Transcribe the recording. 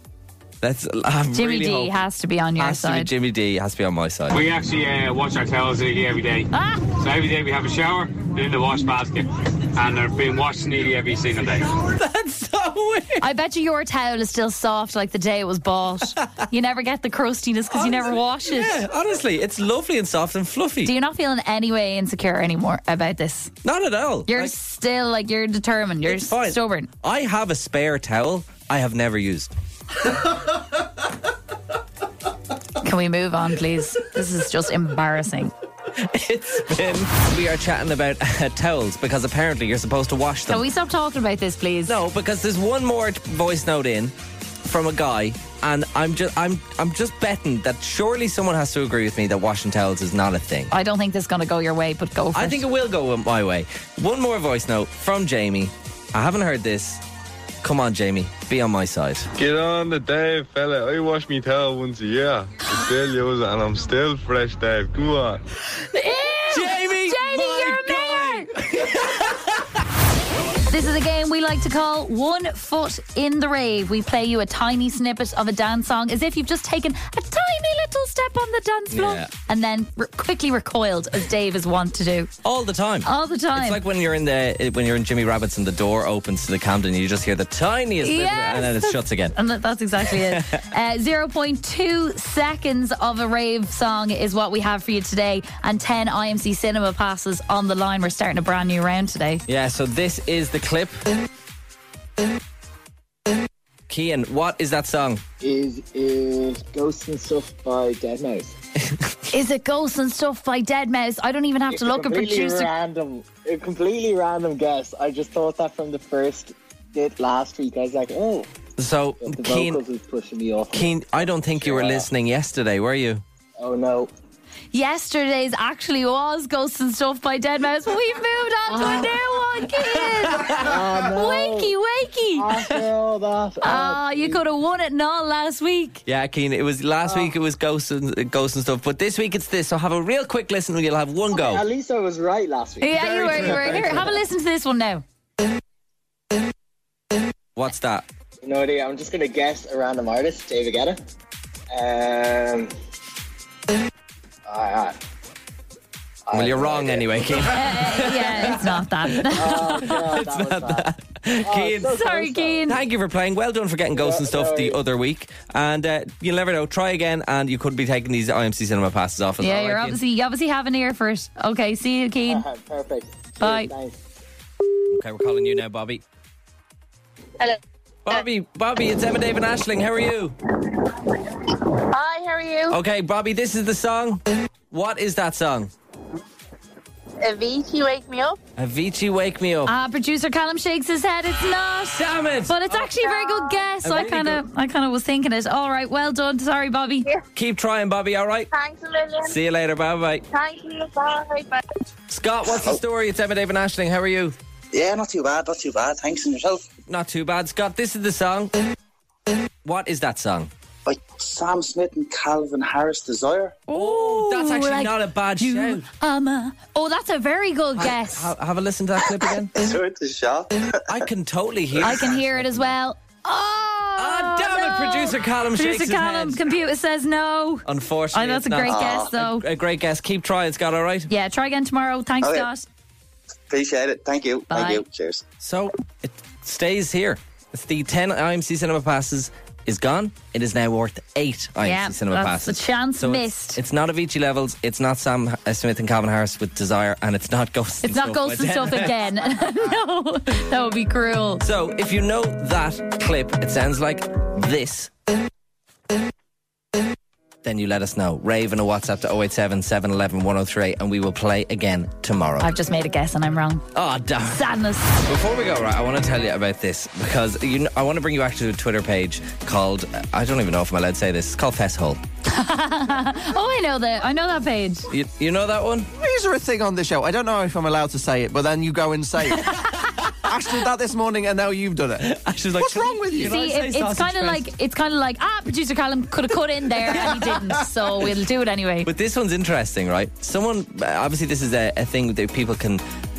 That's I'm Jimmy really D hoping- has to be on your has to be side. Jimmy D has to be on my side. We actually uh, wash our towels nearly every day. Ah. So every day we have a shower, they're in the wash basket, and they're being washed nearly every single day. That's so weird. I bet you your towel is still soft like the day it was bought. you never get the crustiness because you never wash it. Yeah, honestly, it's lovely and soft and fluffy. Do you not feel in any way insecure anymore about this? Not at all. You're Like, still like you're determined. You're it's fine. stubborn. I have a spare towel I have never used. Can we move on, please? This is just embarrassing. It's been. We are chatting about uh, towels because apparently you're supposed to wash them. Can we stop talking about this, please? No, because there's one more t- voice note in from a guy, and I'm just I'm I'm just betting that surely someone has to agree with me that washing towels is not a thing. I don't think this is going to go your way, but go for I it. think it will go my way. One more voice note from Jamie. I haven't heard this. Come on, Jamie, be on my side. Get on the Dave, fella. I wash me towel once a year. I still use it and I'm still fresh, Dave. Come on. Jamie, you're a mayor. This is a game we like to call One Foot in the Rave. We play you a tiny snippet of a dance song as if you've just taken a tiny little step on the dance floor Yeah. and then re- quickly recoiled, as Dave is wont to do. All the time. All the time. It's like when you're in the when you're in Jimmy Rabbit's and the door opens to the Camden, you just hear the tiniest little, Yes. and then it shuts again. And that- that's exactly it. uh, 0.2 seconds of a rave song is what we have for you today, and 10 IMC cinema passes on the line. We're starting a brand new round today. Yeah, so this is the clip. Kian, what is that song? It is Ghosts and Stuff by Dead Mouse. Is it Ghosts and Stuff by Dead Mouse? I don't even have to look at completely producer. random, a completely random guess. I just thought that from the first bit last week. I was like, oh, So, the Keen, vocals was pushing me off. Keen, I don't think you were listening yesterday, were you? Oh no. Yesterday's actually was Ghosts and Stuff by Dead Mouse, but we've moved on Ah. to a new one, Kid. Wakey, wakey. After all that. Ah, you could have won it and all last week. Yeah, Keen, it was Oh. last week. It was ghosts and uh, ghosts and stuff, but this week it's this. So have a real quick listen, and you'll have one go. At least I was right last week. Yeah, you were, you were. Here, have a listen to this one now. What's that? No idea. I'm just gonna guess a random artist, David Guetta. Um. All right. well, you're wrong anyway, Keen. yeah, it's not Oh, that. it's not that. Keen, Sorry, Keen. Thank you for playing. Well done for getting Ghosts and Stuff the other week. And uh, you'll never know. Try again, and you could be taking these IMC Cinema passes off. as Yeah, well, you're right, Cian? obviously you obviously have an ear for it. Okay, see you, Keen. Perfect. Bye. Okay, we're calling you now, Bobby. Hello. Bobby, Bobby, it's Emma, Dave, and Ashling. How are you? Hi, how are you? Okay, Bobby, this is the song. What is that song? Avicii, wake me up. Avicii, Wake Me Uh, Up. Ah, producer Callum shakes his head. It's not. Oh. Damn it! But it's actually a very good guess. A I really kind of, I kind of was thinking it. All right, well done. Sorry, Bobby. Keep trying, Bobby, all right? Thanks a million. See you later. Bye bye. Thank you. Bye. Bye. Scott, what's the story? It's Emma, Dave, and Ashling. How are you? Yeah, not too bad, not too bad. Thanks and yourself. Not too bad. Scott, this is the song. What is that song? By Sam Smith and Calvin Harris, Desire. Oh, that's actually like not a bad shout. Um, uh, oh, that's a very good guess. Ha- have a listen to that clip again. I can totally hear. Ah, I can hear it as well. Oh, damn it, no. producer Callum Producer shakes his Callum, head. computer says no. Unfortunately, Oh, that's it's a not- Ah, great guess, though. A, a great guess. Keep trying, Scott. All right. Yeah, try again tomorrow. Thanks, Okay. Scott. Appreciate it. Thank you. Bye. Thank you. Cheers. So it stays here. It's the ten IMC cinema passes is gone. It is now worth eight IMC Yeah, cinema that's passes. the chance So it's- missed. It's, not Avicii levels. It's not Sam uh, Smith and Calvin Harris with Desire, and it's not Ghosts. It's not ghosts and stuff again. no, that would be cruel. So if you know that clip, it sounds like this. Then you let us know. Rave in a WhatsApp to 087 711 1038 and we will play again tomorrow. I've just made a guess and I'm wrong. Oh, damn. Sadness. Before we go, right, I want to tell you about this because you know, I want to bring you back to a Twitter page called, I don't even know if I'm allowed to say this, it's called Fesshole. oh, I know that. I know that page. You, you know that one? These are a thing on the show. I don't know if I'm allowed to say it, but then you go and say it. Ash did that this morning, and now you've done it. Ash is like, what's wrong with you? See, it, it's kind of like it's kind of like ah, producer Callum could have cut in there and he didn't, so we'll do it anyway. But this one's interesting, right? Someone, obviously, this is a, a thing that people can,